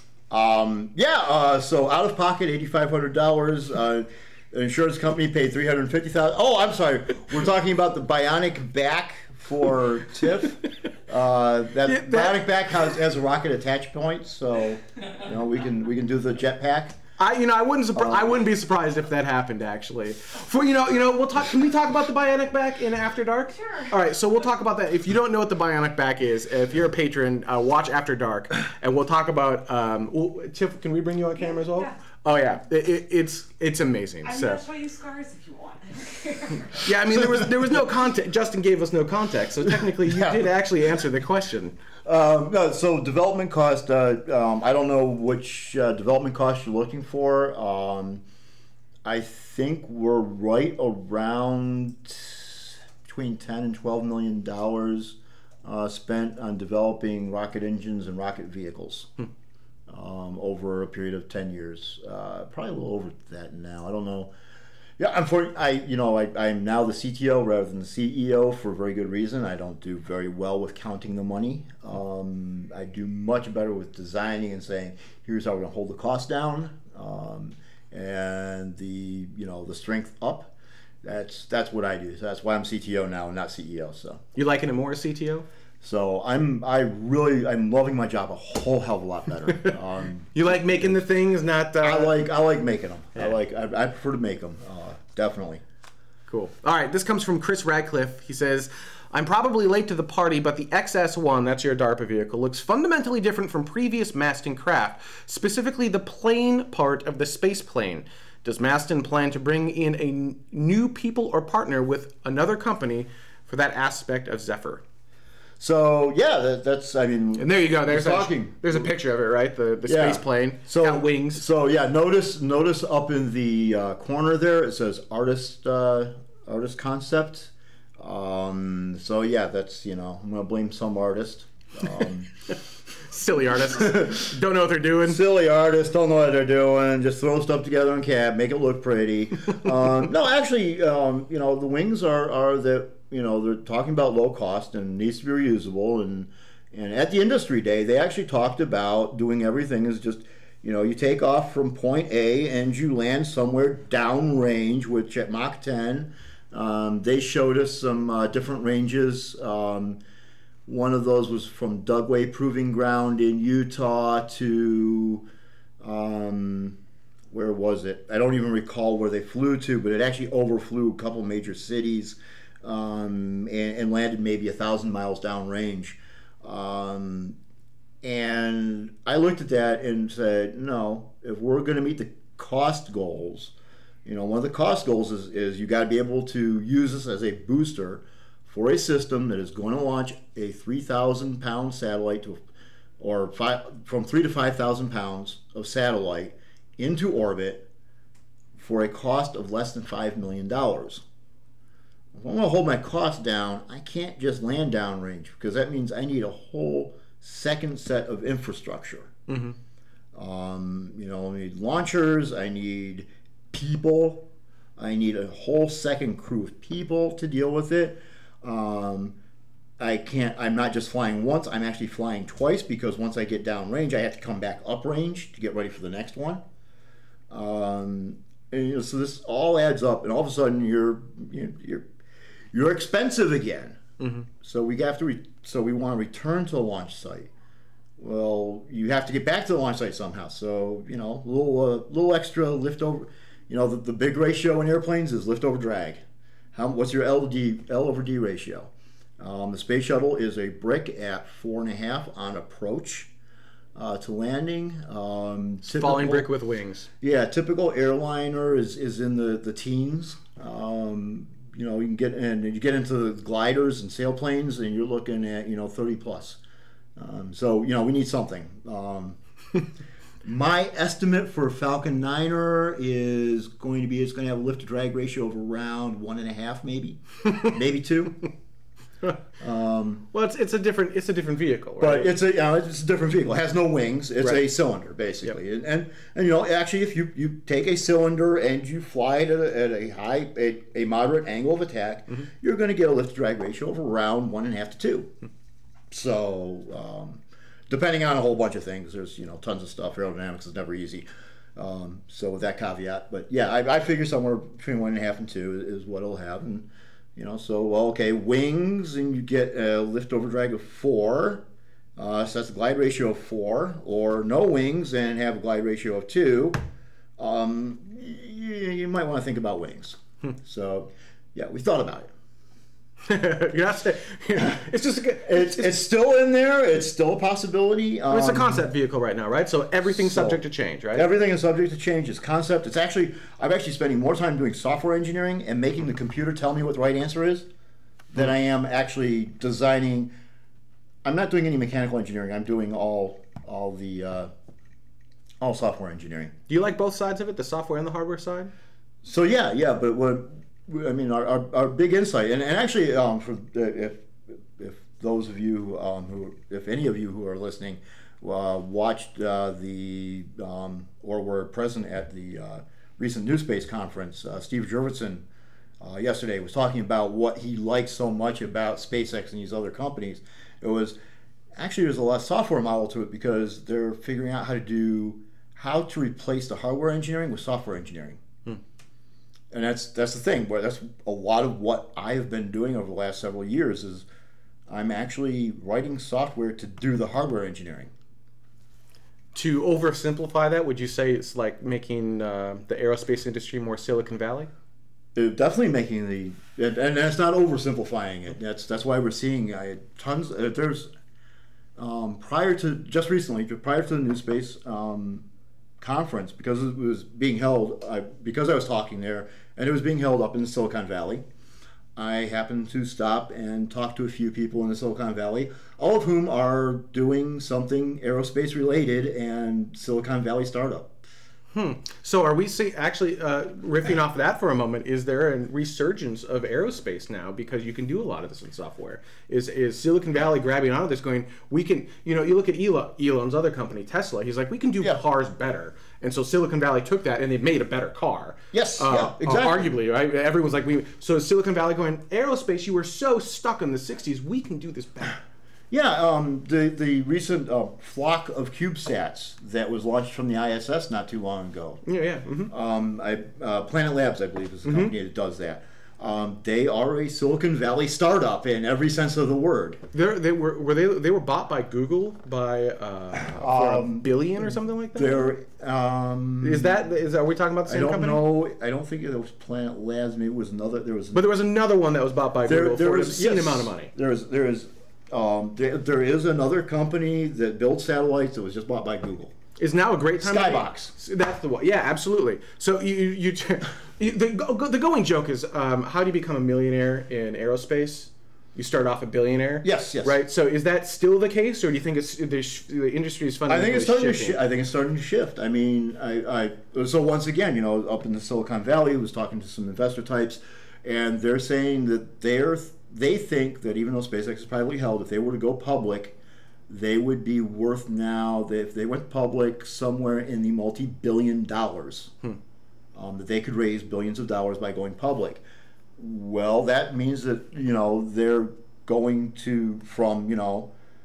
Um, yeah. Uh, so out of pocket, eighty five hundred dollars. Uh, the insurance company paid three hundred fifty thousand. Oh, I'm sorry. We're talking about the bionic back for Tiff. Uh, that, Yeah, bionic back has, has a rocket attach point, so you know we can we can do the jetpack. I, you know, I wouldn't, surpri- I wouldn't be surprised if that happened. Actually, for you know, you know, we'll talk. Can we talk about the bionic back in After Dark? Sure. All right, so we'll talk about that. If you don't know what the bionic back is, if you're a patron, uh, watch After Dark, and we'll talk about. Um, well, Tiff, can we bring you on camera as well? Yeah. Oh yeah, it, it, it's it's amazing. I'm so gonna show you scars if you want. yeah, I mean there was there was no context. Justin gave us no context, so technically you Yeah. did actually answer the question. Um, no, so development cost. Uh, um, I don't know which uh, development cost you're looking for. Um, I think we're right around between ten and twelve million dollars uh, spent on developing rocket engines and rocket vehicles um, over a period of ten years, uh, probably a little over that now. I don't know. Yeah, I'm for I you know I I'm now the CTO rather than the CEO for a very good reason. I don't do very well with counting the money. Um, I do much better with designing and saying here's how we're gonna hold the cost down um, and the you know the strength up. That's that's what I do. So that's why I'm CTO now not CEO. So. You liking it more CTO? So I'm I really I'm loving my job a whole hell of a lot better. Um, You like making the things, not. Uh, I like I like making them. I like I, I prefer to make them. Uh, definitely. Cool. All right, this comes from Chris Radcliffe. He says, I'm probably late to the party, but the XS1, that's your DARPA vehicle, looks fundamentally different from previous Masten craft, specifically the plane part of the space plane. Does Masten plan to bring in a n- new people or partner with another company for that aspect of Xephyr? So yeah, that, that's I mean. And there you go. There's a, talking. There's a picture of it, right? The the Yeah. space plane. So got wings. So yeah, notice notice up in the uh, corner there it says artist uh, artist concept. Um, so yeah, that's you know I'm gonna blame some artist. Um, Silly artists. Don't know what they're doing. silly artists don't know what they're doing. Just throw stuff together in CAD, make it look pretty. um, no, actually, um, you know the wings are are that you know they're talking about low cost and needs to be reusable and and at the industry day they actually talked about doing everything is just you know you take off from point A and you land somewhere downrange, which at Mach 10 um, they showed us some uh, different ranges. Um, one of those was from Dugway Proving Ground in Utah to um, where was it? I don't even recall where they flew to, but it actually overflew a couple major cities um, and, and landed maybe a thousand miles downrange. Um, and I looked at that and said, no, if we're going to meet the cost goals, you know, one of the cost goals is, is you got to be able to use this as a booster for a system that is going to launch a 3,000 pound satellite to, or five, from three to 5,000 pounds of satellite into orbit for a cost of less than $5 million. If I want to hold my cost down, I can't just land downrange because that means I need a whole second set of infrastructure. Um, you know, I need launchers, I need people, I need a whole second crew of people to deal with it. Um, I can't, I'm not just flying once, I'm actually flying twice because once I get downrange, I have to come back uprange to get ready for the next one. Um, and, you know, so this all adds up, and all of a sudden you're you're you're, you're expensive again. So we have to re- so we want to return to the launch site. Well, you have to get back to the launch site somehow. So you know, a little uh, little extra lift over. You know, the, the big ratio in airplanes is lift over drag. How what's your L D L over D ratio? Um, the space shuttle is a brick at four and a half on approach uh, to landing. Um, Falling brick with wings. yeah, typical airliner is, is in the, the teens. Um, you know, you can get and you get into the gliders and sailplanes, and you're looking at you know 30 plus. Um, so you know we need something. Um, my estimate for Falcon Niner is going to be it's going to have a lift to drag ratio of around one and a half, maybe, maybe two. Well, it's, it's a different it's a different vehicle, right? But it's a it's a different vehicle. It has no wings. It's a cylinder basically. And, and and you know actually if you, you take a cylinder and you fly it at a, at a high a, a moderate angle of attack, you're going to get a lift drag ratio of around one and a half to two. So um, depending on a whole bunch of things, there's you know tons of stuff. Aerodynamics is never easy. Um, so with that caveat, but yeah, I, I figure somewhere between one and a half and two is what it'll have, and you know, so well, okay, wings, and you get a lift over drag of four, uh, so that's a glide ratio of four, or no wings and have a glide ratio of two. Um, you, you might want to think about wings. So, yeah, we thought about it. It's just a, good- It's, it's still in there. It's still a possibility. Um, it's a concept vehicle right now, right? So everything's so- subject to change, right? Everything is subject to change. It's concept. It's actually I'm actually spending more time doing software engineering and making the computer tell me what the right answer is than I am actually designing. I'm not doing any mechanical engineering. I'm doing all all the uh, all software engineering. Do you like both sides of it, the software and the hardware side? So yeah, yeah, but what I mean, our, our, our big insight, and, and actually, um, for if if those of you um, who, if any of you who are listening, uh, watched uh, the um, or were present at the uh, recent New Space conference, uh, Steve Jurvetson uh, yesterday was talking about what he likes so much about SpaceX and these other companies. It was actually there's a lot of software model to it because they're figuring out how to do how to replace the hardware engineering with software engineering. And that's that's the thing. Where that's a lot of what I have been doing over the last several years is I'm actually writing software to do the hardware engineering. To oversimplify that, would you say it's like making uh, the aerospace industry more Silicon Valley? Uh, definitely making the and, and that's not oversimplifying it. That's that's why we're seeing I, tons. Uh, there's um, prior to just recently, prior to the New Space um, conference, because it was being held, I, because I was talking there, and it was being held up in Silicon Valley. I happened to stop and talk to a few people in the Silicon Valley, all of whom are doing something aerospace related and Silicon Valley startup. Hmm. So are we see, actually uh, riffing off that for a moment? Is there a resurgence of aerospace now because you can do a lot of this in software? Is is Silicon Valley grabbing onto this, going, we can, you know, you look at Elon, Elon's other company, Tesla. He's like, we can do Yeah. cars better, and so Silicon Valley took that and they made a better car. Yes, Uh, yeah, uh, exactly. Arguably, right? Everyone's like, we. So Silicon Valley going aerospace? You were so stuck in the '60s. We can do this better. Yeah, um, the the recent uh, flock of CubeSats that was launched from the ISS not too long ago. Yeah, yeah. hmm Um, I, uh, Planet Labs, I believe, is the company that does that. Um, they are a Silicon Valley startup in every sense of the word. They're, they were were they they were bought by Google by uh, for a billion or something like that. Um, Is that is are we talking about the I same don't company? know. I don't think it was Planet Labs. Maybe it was another. There was But there was another one that was bought by there, Google there for was an obscene yes, amount of money. There is there is um, there, there is another company that built satellites that was just bought by Google. Is now a great time. to- Skybox. That's the one. Yeah, absolutely. So you you, you the the going joke is um, how do you become a millionaire in aerospace? You start off a billionaire. Yes, yes. Right. So is that still the case, or do you think it's the, industry is I think it's starting to. shifting? Shi- I think it's starting to shift. I mean, I, I so once again, you know, up in the Silicon Valley, I was talking to some investor types, and they're saying that they're they think that even though SpaceX is privately held, if they were to go public, they would be worth now. If they went public, somewhere in the multi-billion dollars, um, that they could raise billions of dollars by going public. Well, that means that you know they're going to from you know